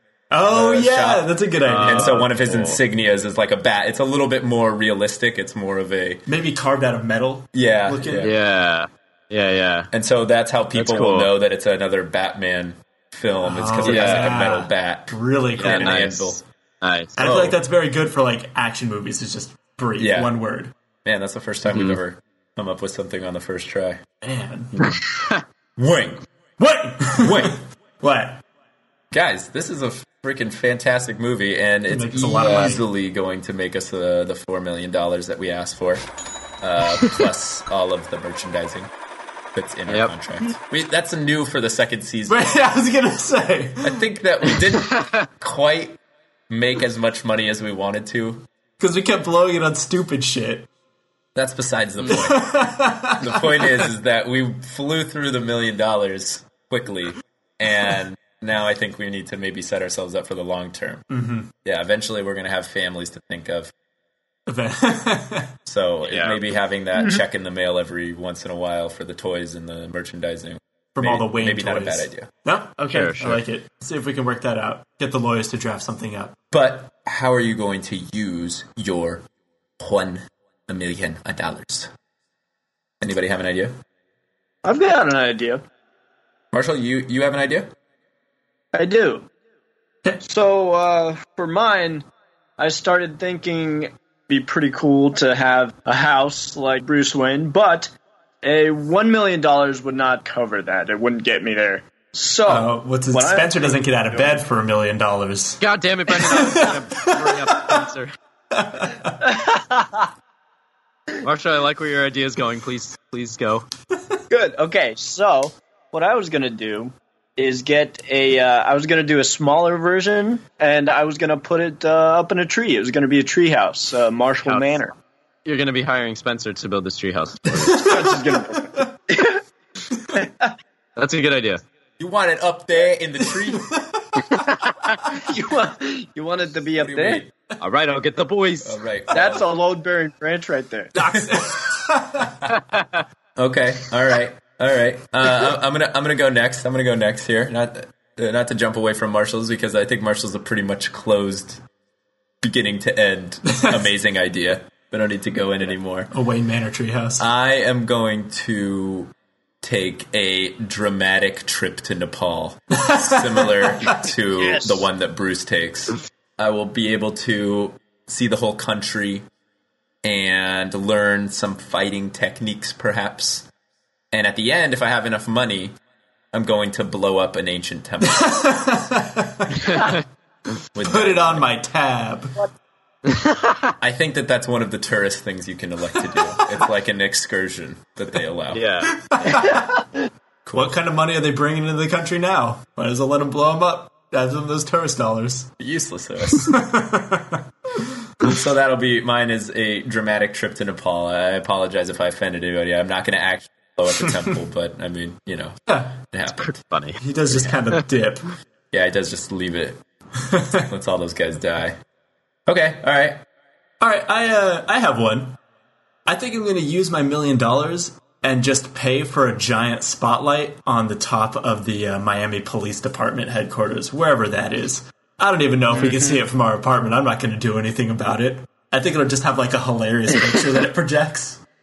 Oh uh, yeah, shop. that's a good idea. and so one of his Oh, Cool. insignias is like a bat. It's a little bit more realistic. It's more of a maybe carved out of metal. yeah, Looking- yeah. Yeah. Yeah, yeah. And so that's how people cool. will know that it's another Batman film. It's because Oh, it has like yeah. a metal bat. Really cool. Yeah, and an nice. anvil. Nice. I feel Oh. like that's very good for like action movies. It's just brief, Yeah. one word. Man, that's the first time we've ever come up with something on the first try. Man, Wing, what? wing, What? guys! This is a freaking fantastic movie, and it's make us a lot of money. easily going to make us uh, the four million dollars that we asked for, uh, plus all of the merchandising that's in our Yep. contract. We, that's new for the second season. Wait, I was gonna say. I think that we didn't quite make as much money as we wanted to. Because we kept blowing it on stupid shit. That's besides the point. the point is, is that we flew through the million dollars quickly, and now I think we need to maybe set ourselves up for the long term. Mhm. Yeah, eventually we're going to have families to think of. That's So Yeah. maybe having that check in the mail every once in a while for the toys and the merchandising. From Maybe- all the Wayne Maybe not a toys. bad idea. No? Okay, Sure, sure. I like it. See if we can work that out. Get the lawyers to draft something up. But how are you going to use your one million dollars? Anybody have an idea? I've got an idea. Marshall, you, you have an idea? I do. So uh, for mine, I started thinking it'd be pretty cool to have a house like Bruce Wayne, but a one million dollars would not cover that. It wouldn't get me there. So Uh, what's it? what I- Spencer doesn't get out of bed for a million dollars. God damn it, Brendan. I was gonna bring up Spencer. Marsha, I like where your idea is going. Please, please go. Good. Okay. So what I was gonna do is get a. Uh, I was gonna do a smaller version, and I was gonna put it uh, up in a tree. It was gonna be a tree house, uh, Marshall House. Manor. You're going to be hiring Spencer to build this treehouse. It's gonna- That's a good idea. You want it up there in the tree? you want you want it to be up do you there? mean? All right, I'll get the boys. All right. That's a load bearing branch right there. Okay. All right. All right. Uh, I'm, I'm gonna I'm gonna go next. I'm gonna go next here. Not uh, not to jump away from Marshall's because I think Marshall's a pretty much closed, beginning to end, amazing idea. I don't need to go in anymore. A Wayne Manor treehouse. I am going to take a dramatic trip to Nepal, similar to Yes. the one that Bruce takes. I will be able to see the whole country and learn some fighting techniques, perhaps. And at the end, if I have enough money, I'm going to blow up an ancient temple. With Put it that. on my tab. I think that that's one of the tourist things you can elect to do. it's like an excursion that they allow. Yeah. What kind of money are they bringing into the country now? Might as well let them blow them up. Have them those tourist dollars. useless of us. so that'll be mine is a dramatic trip to Nepal. I apologize if I offended anybody. I'm not going to actually blow up the temple, but I mean, you know, Yeah. it happened. Funny. He does just kind of dip. Yeah, it does just leave it. Let's all those guys die. Okay, all right. All right, I uh, I have one. I think I'm going to use my million dollars and just pay for a giant spotlight on the top of the uh, Miami Police Department headquarters, wherever that is. I don't even know if we can see it from our apartment. I'm not going to do anything about it. I think it'll just have like a hilarious picture that it projects.